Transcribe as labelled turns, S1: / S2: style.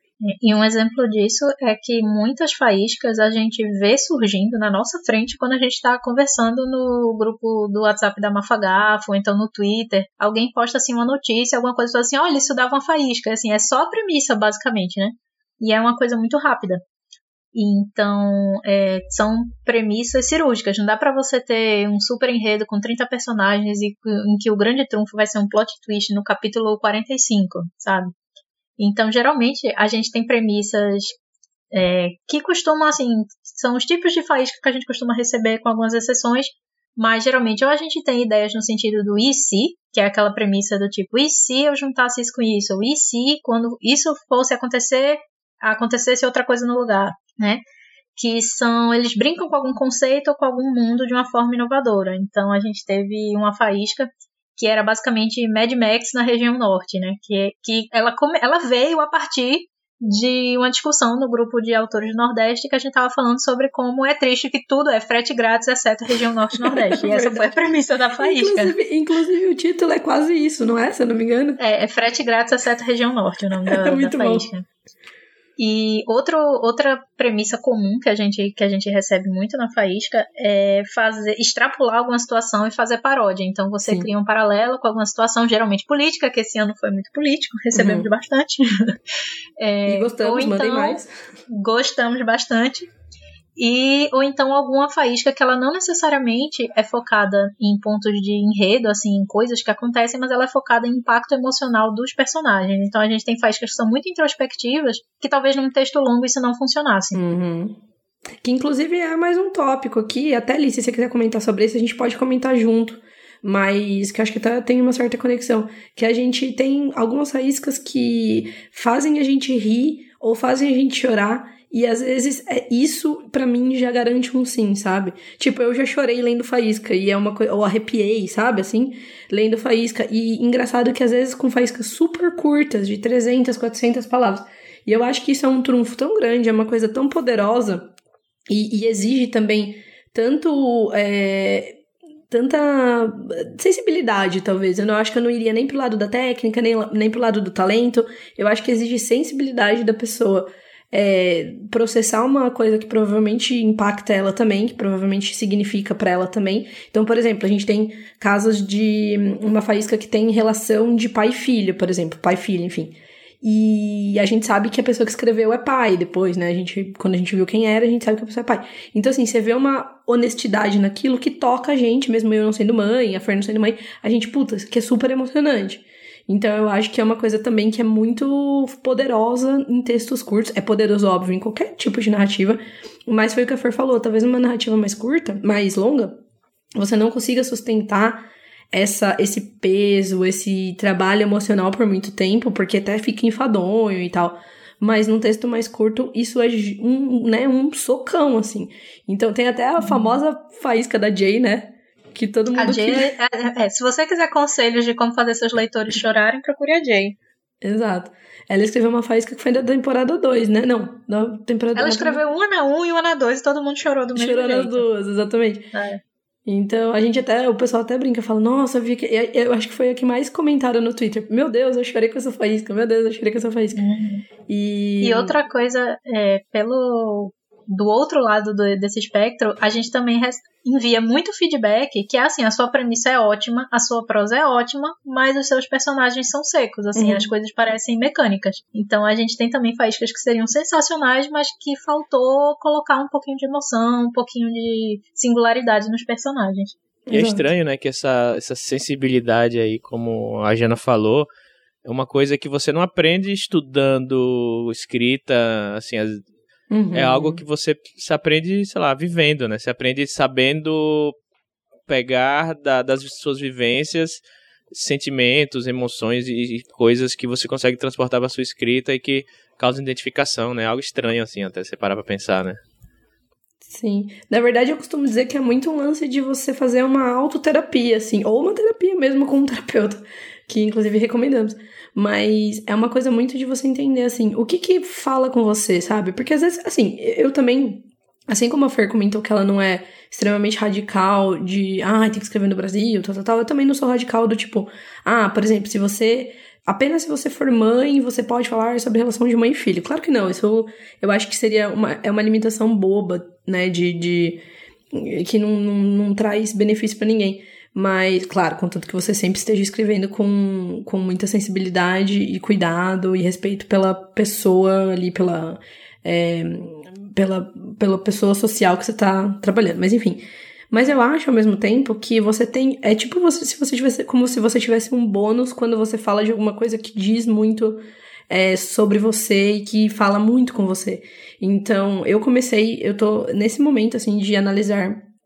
S1: E um exemplo disso é que muitas faíscas a gente vê surgindo na nossa frente quando a gente está conversando no grupo do WhatsApp da Mafagafo, ou então no Twitter. Alguém posta assim uma notícia, alguma coisa assim, olha, isso dava uma faísca. Assim, é só a premissa, basicamente, né? E é uma coisa muito rápida. Então, é, são premissas cirúrgicas. Não dá para você ter um super enredo com 30 personagens e em que o grande trunfo vai ser um plot twist no capítulo 45, sabe? Então, geralmente, a gente tem premissas é, que costumam, assim, são os tipos de faísca que a gente costuma receber, com algumas exceções, mas geralmente ou a gente tem ideias no sentido do e se, que é aquela premissa do tipo, e se eu juntasse isso com isso? Ou e se, quando isso fosse acontecer, acontecesse outra coisa no lugar, né? Que são, eles brincam com algum conceito ou com algum mundo de uma forma inovadora. Então a gente teve uma faísca que era basicamente Mad Max na região norte, né? Que, que ela, come, ela veio a partir de uma discussão no grupo de autores do Nordeste que a gente estava falando sobre como é triste que tudo é frete grátis, exceto a região Norte e Nordeste. e essa foi a premissa da faísca.
S2: Inclusive, inclusive, o título é quase isso, não é? Se eu não me engano.
S1: É, é frete grátis, exceto a região Norte, o nome da, é da faísca. Bom. E outro, outra premissa comum que a, gente, que a gente recebe muito na faísca é fazer extrapolar alguma situação e fazer paródia. Então você Sim. cria um paralelo com alguma situação, geralmente política, que esse ano foi muito político, recebemos uhum. bastante.
S2: é, e gostamos, então, mandem mais.
S1: Gostamos bastante e ou então alguma faísca que ela não necessariamente é focada em pontos de enredo, assim, em coisas que acontecem, mas ela é focada em impacto emocional dos personagens. Então a gente tem faíscas que são muito introspectivas, que talvez num texto longo isso não funcionasse.
S2: Uhum. Que inclusive é mais um tópico aqui, até ali, se você quiser comentar sobre isso, a gente pode comentar junto. Mas que acho que tá, tem uma certa conexão. Que a gente tem algumas faíscas que fazem a gente rir ou fazem a gente chorar e às vezes é isso para mim já garante um sim, sabe? Tipo, eu já chorei lendo Faísca e é uma coisa ou arrepiei, sabe, assim, lendo Faísca e engraçado que às vezes com faíscas super curtas, de 300, 400 palavras. E eu acho que isso é um trunfo tão grande, é uma coisa tão poderosa e, e exige também tanto é, tanta sensibilidade, talvez. Eu não acho que eu não iria nem pro lado da técnica, nem, nem pro lado do talento. Eu acho que exige sensibilidade da pessoa. É, processar uma coisa que provavelmente impacta ela também, que provavelmente significa para ela também. Então, por exemplo, a gente tem casos de uma faísca que tem relação de pai e filho, por exemplo, pai e filho, enfim. E a gente sabe que a pessoa que escreveu é pai depois, né? A gente, quando a gente viu quem era, a gente sabe que a pessoa é pai. Então, assim, você vê uma honestidade naquilo que toca a gente, mesmo eu não sendo mãe, a Fer não sendo mãe, a gente, puta, aqui é super emocionante. Então, eu acho que é uma coisa também que é muito poderosa em textos curtos. É poderoso, óbvio, em qualquer tipo de narrativa. Mas foi o que a Fer falou, talvez uma narrativa mais curta, mais longa, você não consiga sustentar essa, esse peso, esse trabalho emocional por muito tempo, porque até fica enfadonho e tal. Mas num texto mais curto, isso é um, né, um socão, assim. Então tem até a famosa faísca da Jay, né? Que todo mundo.
S1: A Jay, é, é, é, se você quiser conselhos de como fazer seus leitores chorarem, procure a Jay.
S2: Exato. Ela escreveu uma faísca que foi da temporada 2, né? Não, da temporada
S1: Ela escreveu uma na 1 um e uma na 2 e todo mundo chorou do mesmo
S2: chorou
S1: jeito.
S2: Chorou nas duas, exatamente.
S1: É.
S2: Então, a gente até, o pessoal até brinca, fala, nossa, eu vi que. Eu acho que foi a que mais comentaram no Twitter. Meu Deus, eu chorei com essa faísca, meu Deus, eu chorei com essa faísca.
S1: Uhum.
S2: E...
S1: e outra coisa, é, pelo. Do outro lado do, desse espectro, a gente também envia muito feedback, que é assim, a sua premissa é ótima, a sua prosa é ótima, mas os seus personagens são secos, assim,
S2: Uhum.
S1: as coisas parecem mecânicas. Então a gente tem também faíscas que seriam sensacionais, mas que faltou colocar um pouquinho de emoção, um pouquinho de singularidade nos personagens.
S3: E é estranho, né, que essa, essa sensibilidade aí, como a Jana falou, é uma coisa que você não aprende estudando escrita, assim, as-
S2: Uhum.
S3: é algo que você se aprende, sei lá, vivendo, né? Você aprende sabendo pegar da- das suas vivências sentimentos, emoções e, e coisas que você consegue transportar para sua escrita e que causam identificação, né? Algo estranho, assim, até você parar pra pensar, né?
S2: Sim. Na verdade, eu costumo dizer que é muito um lance de você fazer uma autoterapia, assim, ou uma terapia mesmo com um terapeuta, que inclusive recomendamos. Mas é uma coisa muito de você entender, assim, o que que fala com você, sabe? Porque às vezes, assim, eu também, assim como a Fer comentou que ela não é extremamente radical de, ah, tem que escrever no Brasil, tal, tal, tal, eu também não sou radical do tipo, ah, por exemplo, se você. Apenas se você for mãe, você pode falar sobre relação de mãe e filho. Claro que não. Isso eu acho que seria uma, é uma limitação boba, né? De. de que não, não, não traz benefício para ninguém. Mas, claro, contanto que você sempre esteja escrevendo com, com muita sensibilidade e cuidado e respeito pela pessoa ali, pela, é, pela, pela pessoa social que você tá trabalhando. Mas, enfim. Mas eu acho, ao mesmo tempo, que você tem. É tipo você, se você tivesse. Como se você tivesse um bônus quando você fala de alguma coisa que diz muito é, sobre você e que fala muito com você. Então, eu comecei, eu tô nesse momento, assim, de analisar